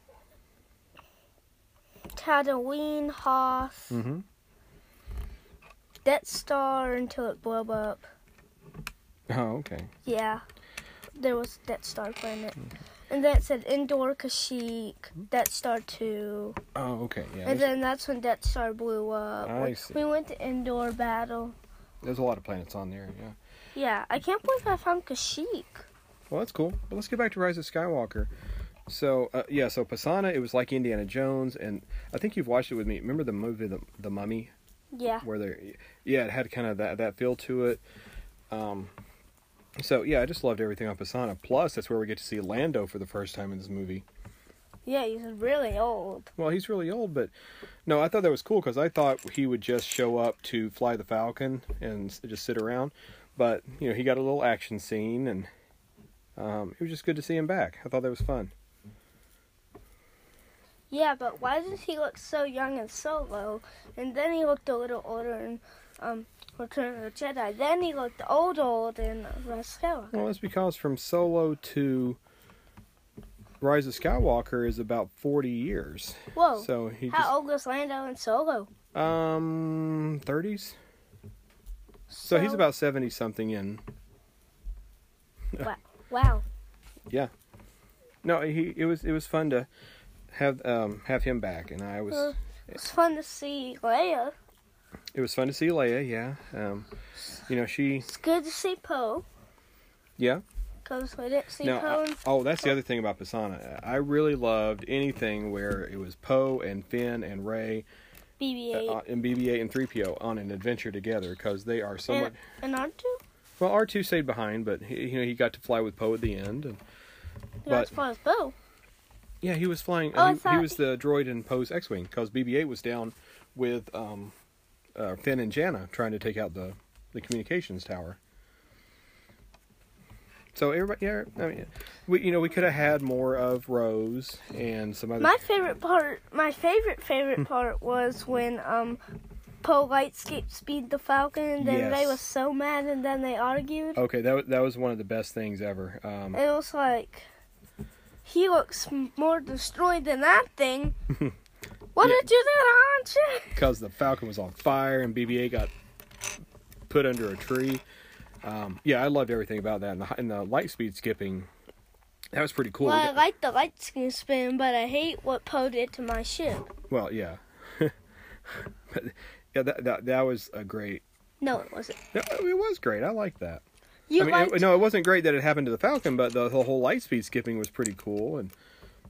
Tatooine, Hoth, Mm-hmm. Death Star until it blew up. Oh, okay. Yeah, there was Death Star planet. Mm-hmm. And then it said Indoor Kashyyyk, Death Star 2. Oh, okay. Yeah. There's, And then that's when Death Star blew up. I We- see. We went to Indoor Battle. there's a lot of planets on there. Yeah. Yeah, I can't believe I found Kashyyyk. Well, that's cool. But let's get back to Rise of Skywalker. So uh, yeah, so Pisana, it was like Indiana Jones, and I think you've watched it with me. Remember the movie The, the Mummy? Yeah. where they yeah it had kind of that that feel to it um so yeah i just loved everything on pisana plus that's where we get to see lando for the first time in this movie Yeah, he's really old. well he's really old but no i thought that was cool because i thought he would just show up to fly the falcon and s- just sit around but you know he got a little action scene and um, it was just good to see him back i thought that was fun Yeah, but why does he look so young and solo? And then he looked a little older in um, Return of the Jedi. Then he looked old, old in Rise of Skywalker. Well, that's because from Solo to Rise of Skywalker is about 40 years. Whoa. So he Oh, How just, old was Lando in Solo? Um, 30s. So, he's about 70 something in. Wow. wow. Yeah. No, he it was it was fun to have um have him back, and I was Uh, It's fun to see Leia. it was fun to see Leia. Yeah. Um, you know she It's good to see Poe yeah. because we didn't see No. Poe. I- in- oh, that's the other thing about Pisana. I really loved anything where it was Poe and Finn and Ray BB-8 uh, and BB-8 and 3PO on an adventure together because they are somewhat. and, and R2. Well, R2 stayed behind, but he, you know he got to fly with Poe at the end, and But, as But- far as Poe. Yeah, he was flying. Oh, I he, he thought- was the droid in Poe's X-wing because BB-8 was down with um, uh, Finn and Janna trying to take out the the communications tower. So everybody, yeah, I mean, we you know we could have had more of Rose and some other. My favorite part, my favorite Hmm. favorite part was when um, Poe Lightscape speed the Falcon, and then they Yes. Oh. was so mad, and then they argued. okay, that wa- that was one of the best things ever. Um, It was like he looks m- more destroyed than that thing. what Yeah. did you do to Hancha? because the Falcon was on fire and BBA got put under a tree. Um, yeah, I loved everything about that and the, and the light speed skipping. That was pretty cool. Well, We I got- like the light skin spin, but I hate what Poe did to my ship. well, yeah, but yeah, that, that that was a great. No, it wasn't. no, It was great. I like that. You I mean, liked it, no, it wasn't great that it happened to the Falcon, but the, the whole light speed skipping was pretty cool, and